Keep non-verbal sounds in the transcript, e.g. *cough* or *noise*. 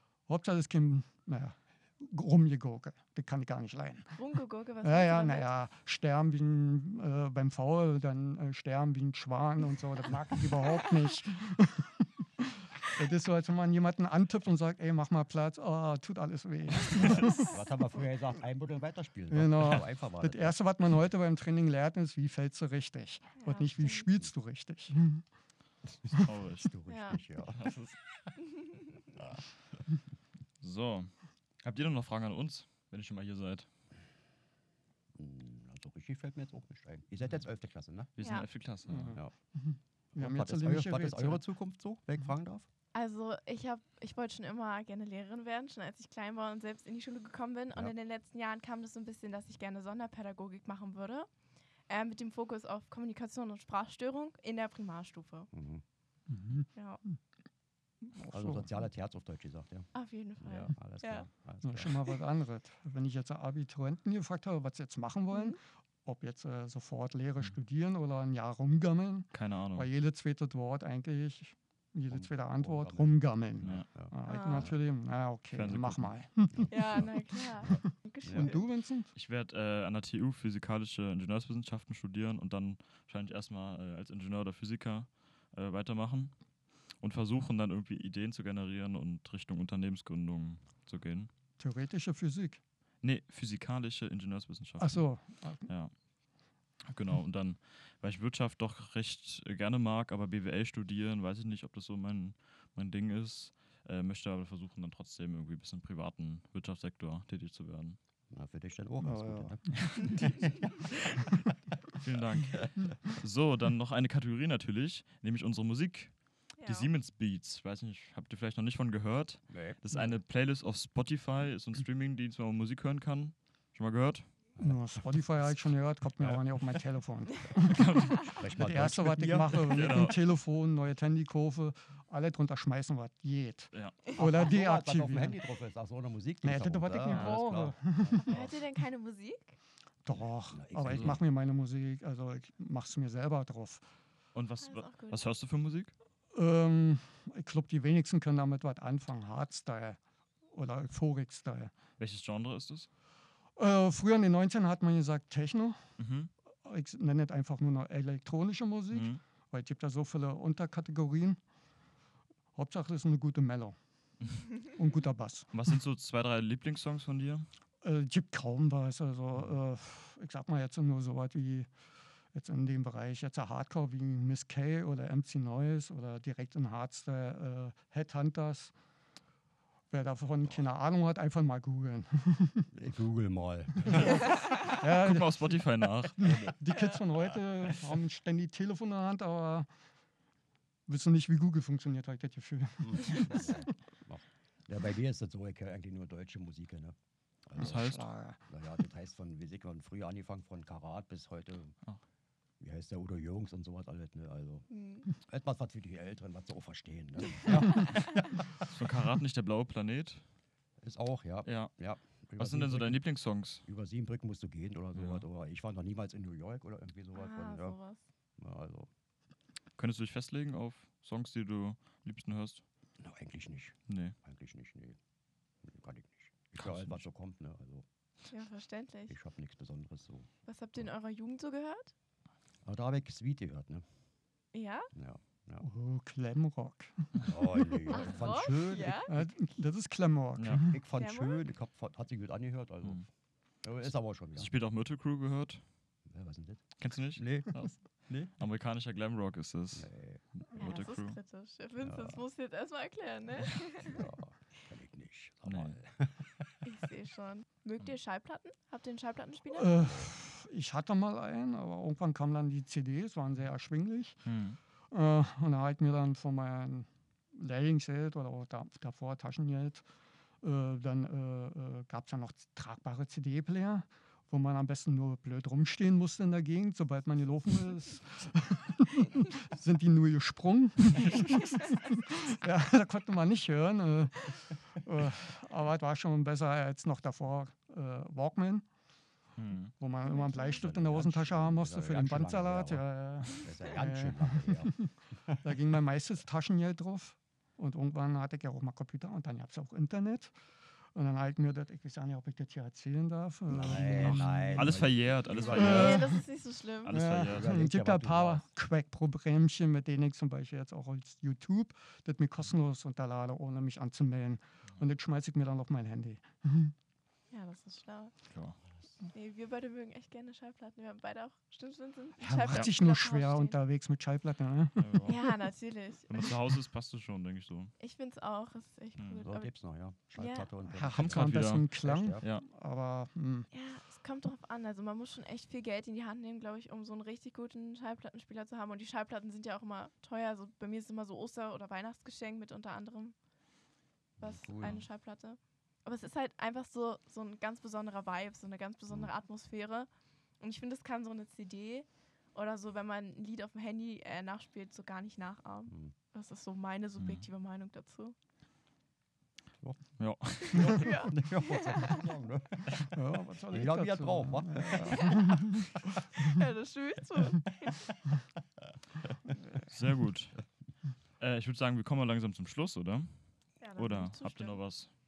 Hauptsache es ist kein, naja, Rumgegurke. Das kann ich gar nicht leiden. Rumgegurke, was Ja, ja, meinst du damit? naja, sterben wie ein, äh, beim Faul, dann äh, sterben wie ein Schwan und so, das mag ich überhaupt nicht. *laughs* das ist so, als wenn man jemanden antippt und sagt, ey, mach mal Platz, oh, tut alles weh. *laughs* Was haben wir früher gesagt? Einbuddeln, weiterspielen. wa? Genau. So einfach war Das das. Erste, was man heute beim Training lernt, ist, wie fällst du richtig Ja, und nicht, stimmt. Mhm. wie spielst du richtig. Das ist traurig. Du Ja. richtig, ja. Das ist- so. Habt ihr denn noch Fragen an uns, wenn ihr schon mal hier seid? Hm, Also richtig fällt mir jetzt auch nicht ein. Ihr seid jetzt 11. Klasse, ne? Wir sind Ja. 11. Klasse. Mhm. Ja. Wir haben Und was jetzt ist, nämlich euer, was ist geredet, eure Zukunft so, wenn ich fragen darf? Also ich habe, ich wollte schon immer gerne Lehrerin werden, schon als ich klein war und selbst in die Schule gekommen bin. Und Ja. in den letzten Jahren kam das so ein bisschen, dass ich gerne Sonderpädagogik machen würde. Äh, mit dem Fokus auf Kommunikation und Sprachstörung in der Primarstufe. Mhm. Mhm. Ja, Auch Also so. soziales Herz auf Deutsch gesagt, ja. auf jeden Fall. Ja, alles Ja. klar. Alles Ja, klar. schon mal was anderes. Wenn ich jetzt Abiturienten gefragt habe, was sie jetzt machen Mhm. wollen, ob jetzt äh, sofort Mhm. Lehre studieren oder ein Jahr rumgammeln, Keine Ahnung. Weil jedes zweite Wort eigentlich, jede Rum- zweite Antwort rumgammeln. Ja. Ja. Ah, ich Ah. natürlich, na okay, Fernseh mach gucken. mal. Ja, na *laughs* klar. Dankeschön. Und du, Vincent? Ich werde äh, an der TU physikalische Ingenieurswissenschaften studieren und dann wahrscheinlich erstmal äh, als Ingenieur oder Physiker äh, weitermachen und versuchen dann irgendwie Ideen zu generieren und Richtung Unternehmensgründung zu gehen. Theoretische Physik. Nee, physikalische Ingenieurswissenschaften. Ach so. Ja. *laughs* Genau, und dann, weil ich Wirtschaft doch recht äh, gerne mag, aber BWL studieren, weiß ich nicht, ob das so mein, mein Ding ist. Äh, möchte aber versuchen, dann trotzdem irgendwie ein bisschen im privaten Wirtschaftssektor tätig zu werden. Na, für dich dann auch. Ja, alles ja. Gute, ne? *laughs* Vielen Dank. so, dann noch eine Kategorie natürlich, nämlich unsere Musik, die Genau. Siemens Beats. Ich weiß nicht, habt ihr vielleicht noch nicht von gehört? Das ist eine Playlist auf Spotify, ist so ein Streamingdienst, wo man Musik hören kann. Schon mal gehört? Nur Spotify habe ich schon gehört, kommt mir Ja. aber nicht auf mein *laughs* Telefon. Sprech mal Das Erste, Deutsch was mit ich mir. mache, mit Genau. dem Telefon, neue Handykurve, alle drunter schmeißen, was geht. Ja. Oder Ach so, was auf dem deaktivieren. Handy drauf ist. Ach so, eine Musik. die Nee, ist das da wollte ich runter. nicht Ja, alles brauchen. klar. Ja, Hört ihr denn keine Musik? Doch, Na, ich aber ich sowieso. mache mir meine Musik, also ich mache es mir selber drauf. Und was, Ah, wa- ist auch gut. was hörst du für Musik? Ähm, ich glaube, die wenigsten können damit was anfangen. Hardstyle oder Euphoric-Style. Welches Genre ist es? Äh, früher in den 19 hat man gesagt Techno. Mhm. Ich nenne es einfach nur noch elektronische Musik, Mhm. weil es gibt da so viele Unterkategorien. Hauptsache es ist eine gute Mellow und ein guter Bass. Und Was sind so zwei, drei Lieblingssongs von dir? Äh, gibt kaum was. Also, äh, ich sag mal jetzt nur so was wie jetzt in dem Bereich, jetzt der Hardcore wie Miss K oder MC Noise oder direkt in Hardstyle äh, Headhunters. Wer davon keine Ahnung hat, einfach mal googeln. Ich Google *laughs* mal. ja, Guck mal auf Spotify nach. die Kids von heute haben ständig Telefon in der Hand, aber wissen nicht, wie Google funktioniert, habe ich das Gefühl. Ja, bei mir ist das so, ich höre eigentlich nur deutsche Musik. Ne? Das Also, heißt, Schlager. naja, das heißt von, wie ich von früher angefangen, von Karat bis heute, Ah. wie heißt der Udo Jürgens und sowas alles. Ne? Also Hm. etwas, was für die Älteren, was sie auch verstehen. Ne? ist von Karat nicht der blaue Planet? Ist auch, ja. Ja. ja. Über Was sind denn so Siebenbrücken- deine Lieblingssongs? Über Siebenbrücken musst du gehen oder Ja. sowas. Oder ich war noch niemals in New York oder irgendwie sowas. Ah, von, ja. sowas. Ja, also, Könntest du dich festlegen auf Songs, die du am liebsten hörst? na, eigentlich nicht. Nee. Eigentlich nicht, nee. Nee, Kann ich nicht. Ich höre Kannst halt, du was nicht. so kommt, ne? Also Ja, verständlich. ich habe nichts Besonderes so. Was habt ihr in eurer Jugend so gehört? Aber da habe ich Sweet gehört, ne? Ja? Ja. ja. Oh, Klemmrock. Oh, nee, ja. Ach, *laughs* ich fand Rock? schön. Ja? Äh, Das ist Klemmrock. Ja. Ich, ich fand Der schön, ich hab, fand- hat sie Oh, gut angehört, also. Hm. Ja, Ist aber schon wieder. Hast du später auch Myrtle Crew gehört? Ja, was ist denn Kennst du nicht? Nee. Was? Nee. Amerikanischer Glamrock ist es. das? Nee, Ja, Rote das Crew. ist kritisch. Ja, Vincent, Ja. das musst du jetzt erstmal erklären, ne? *laughs* ja, kann ich nicht. Sag Nee. mal. Ich sehe schon. Mögt ihr Schallplatten? Habt ihr einen Schallplattenspieler? Äh, ich hatte mal einen, aber irgendwann kamen dann die CDs, waren sehr erschwinglich. Hm. Äh, und da habe ich mir dann von meinem Lehrlingsgeld oder auch da, davor Taschengeld, äh, dann äh, äh, gab es ja noch tragbare CD-Player, wo man am besten nur blöd rumstehen musste in der Gegend. Sobald man gelaufen ist, *laughs* sind die nur gesprungen. *laughs* ja, da konnte man nicht hören. Äh, äh, aber es war schon besser als noch davor äh, Walkman, Hm. wo man immer einen Bleistift in der Hosentasche haben musste für den Bandsalat. Ja, ja. Das ist ja Äh. ganz schön lange her. *laughs* Da ging mein meistes Taschengeld drauf. Und irgendwann hatte ich ja auch mal Computer und dann gab es auch Internet. Und dann habe ich mir das, ich weiß auch nicht, ob ich das hier erzählen darf. äh, Nein, Äh, nein. Alles verjährt, alles Nee, verjährt. das ist nicht so schlimm. Alles ja, verjährt. Es Überleg dir, gibt da was ein du paar sagst. Quack-Programmchen, mit denen ich zum Beispiel jetzt auch als YouTube das mir kostenlos unterlade, ohne mich anzumelden. Und das schmeiße ich mir dann auf mein Handy. Ja, das ist schlau. Klar. Nee, wir beide mögen echt gerne Schallplatten. Wir haben beide auch, stimmt, sind sind Ja, macht sich nur schwer unterwegs mit Schallplatten. Ne? Ja. Ja. Ja, natürlich. Wenn man zu Hause ist, passt es schon, denke ich so. Ich finde es auch, es ist echt Hm, cool. So Aber, gibt's noch, ja. Schallplatte und Ja, Kommt hat zwar am grad wieder. besten Klang, Echt, ja? Ja. aber hm, ja, es kommt drauf an. Also man muss schon echt viel Geld in die Hand nehmen, glaube ich, um so einen richtig guten Schallplattenspieler zu haben. Und die Schallplatten sind ja auch immer teuer. Also bei mir ist immer so Oster- oder Weihnachtsgeschenk mit unter anderem was Cool. eine Schallplatte. Aber es ist halt einfach so, so ein ganz besonderer Vibe, so eine ganz besondere Atmosphäre. Und ich finde, das kann so eine CD oder so, wenn man ein Lied auf dem Handy äh, nachspielt, so gar nicht nachahmen. *laughs* Hm. Das ist so meine subjektive Meinung dazu. Ja. ja. Ja, *laughs* was soll ich sagen, ne? ja, was soll Ja, ich wir haben dazu ja drauf, wa? sagen? Ja. ja, das stimmt *laughs* so. Sehr gut. Äh, ich würde sagen, wir kommen mal langsam zum Schluss, oder? Ja, da kann Oder ich habt ihr noch zustimmen. was?